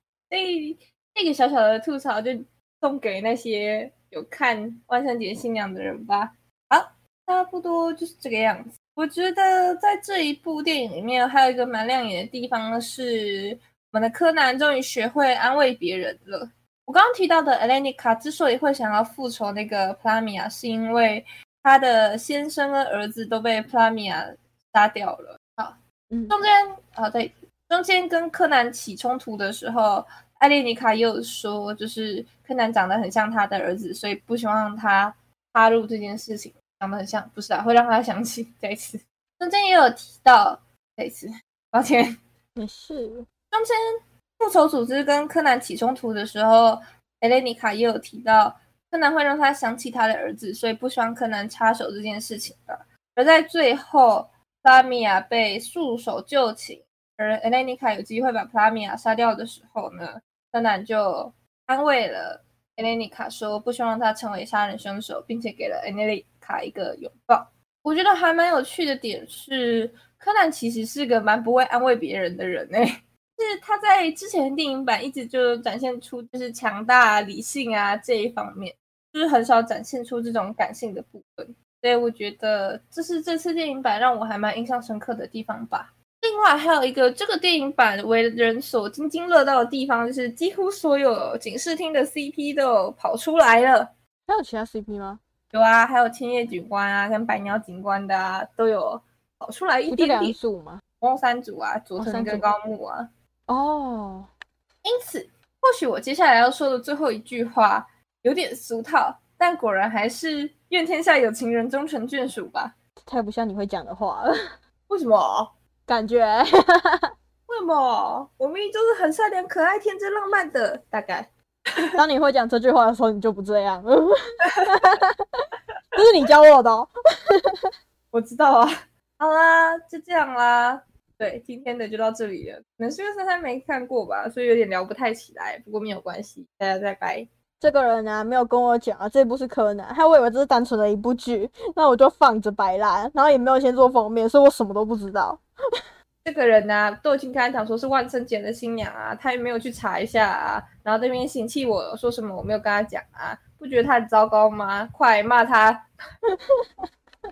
所以这个小小的吐槽就送给那些有看万圣节新娘的人吧。好差不多就是这个样子。我觉得在这一部电影里面，还有一个蛮亮眼的地方是，我们的柯南终于学会安慰别人了。我刚刚提到的 Elenica 之所以会想要复仇那个普拉米亚，是因为他的先生跟儿子都被普拉米亚杀掉了。好，嗯，中间啊对，中间跟柯南起冲突的时候，艾列尼卡也有说，就是柯南长得很像他的儿子，所以不希望他插入这件事情。长得很像，不是啊，会让他想起 这一次。中间也有提到这一次，抱歉，没事。中间复仇组织跟柯南起冲突的时候，艾蕾尼卡也有提到柯南会让他想起他的儿子，所以不希望柯南插手这件事情的。而在最后，普拉米亚被束手就擒，而艾蕾尼卡有机会把普拉米亚杀掉的时候呢，柯南就安慰了艾蕾尼卡，说不希望他成为杀人凶手，并且给了艾蕾卡一个拥抱。我觉得还蛮有趣的点是，柯南其实是个蛮不会安慰别人的人诶、是他在之前电影版一直就展现出就是强大、理性啊这一方面，就是很少展现出这种感性的部分。所以我觉得这是这次电影版让我还蛮印象深刻的地方吧。另外还有一个这个电影版为人所津津乐道的地方，就是几乎所有警视厅的 CP 都有跑出来了。还有其他 CP 吗？有啊，还有千叶警官啊，跟白鸟警官的啊，都有跑出来一不是两。组吗？翁山组啊，佐藤跟高木啊。哦，因此，或许我接下来要说的最后一句话有点俗套，但果然还是愿天下有情人终成眷属吧？太不像你会讲的话了，为什么？感觉 为什么？我明明就是很善良、可爱、天真、浪漫的，大概。当你会讲这句话的时候，你就不这样了。这是你教我的、哦。我知道啊。好啦，就这样啦。对，今天的就到这里了。可能是因为珊珊没看过吧，所以有点聊不太起来。不过没有关系，大家再拜。这个人啊，没有跟我讲啊，这部是柯南，还我以为这是单纯的一部剧，那我就放着白烂，然后也没有先做封面，所以我什么都不知道。这个人呢、都已经跟他讲说是万圣节的新娘啊，他也没有去查一下啊，然后这边嫌弃我说什么我没有跟他讲啊，不觉得他很糟糕吗？快骂他！